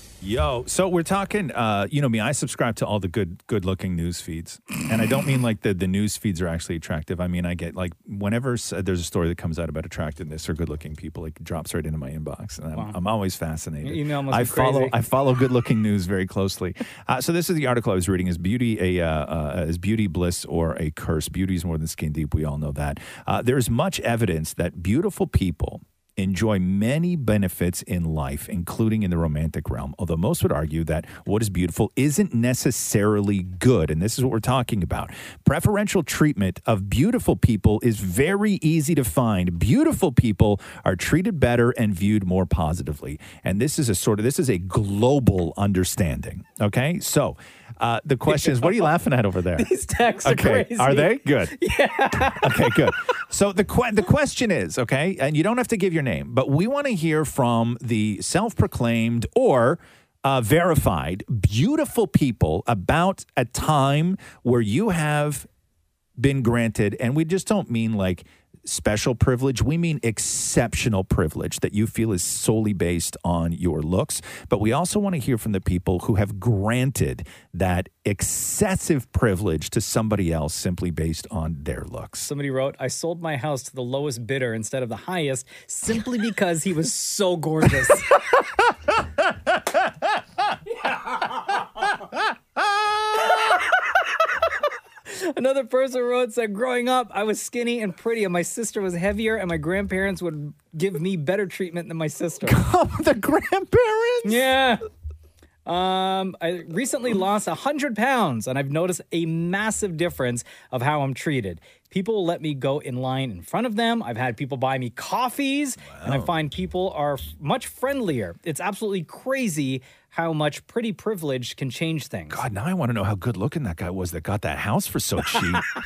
Yo, so we're talking. Uh, you know me. I subscribe to all the good, good-looking news feeds, and I don't mean like the the news feeds are actually attractive. I mean I get like whenever s- there's a story that comes out about attractiveness or good-looking people, it drops right into my inbox, and I'm, Wow. I'm always fascinated. Your email must I be follow. crazy. I follow good-looking news very closely. Uh, so this is the article I was reading: "Is beauty a uh, uh, is beauty bliss or a curse? Beauty is more than skin deep. We all know that. Uh, there is much evidence that beautiful people." enjoy many benefits in life, including in the romantic realm. Although most would argue that what is beautiful isn't necessarily good. And this is what we're talking about. Preferential treatment of beautiful people is very easy to find. Beautiful people are treated better and viewed more positively. And this is a sort of this is a global understanding. Okay. So uh, the question is, what are you laughing at over there? These texts are okay. crazy. Are they? Good. okay, good. So the que- the question is, okay, and you don't have to give your name, but we want to hear from the self-proclaimed or uh, verified beautiful people about a time where you have been granted, and we just don't mean like special privilege. We mean exceptional privilege that you feel is solely based on your looks. But we also want to hear from the people who have granted that excessive privilege to somebody else simply based on their looks. Somebody wrote, I sold my house to the lowest bidder instead of the highest simply because he was so gorgeous. Another person wrote, said, Growing up, I was skinny and pretty, and my sister was heavier, and my grandparents would give me better treatment than my sister. the grandparents? Yeah. Um, I recently lost 100 pounds and I've noticed a massive difference of how I'm treated. People let me go in line in front of them. I've had people buy me coffees and I find people are f- much friendlier. It's absolutely crazy how much pretty privilege can change things. God, now I want to know how good looking that guy was that got that house for so cheap.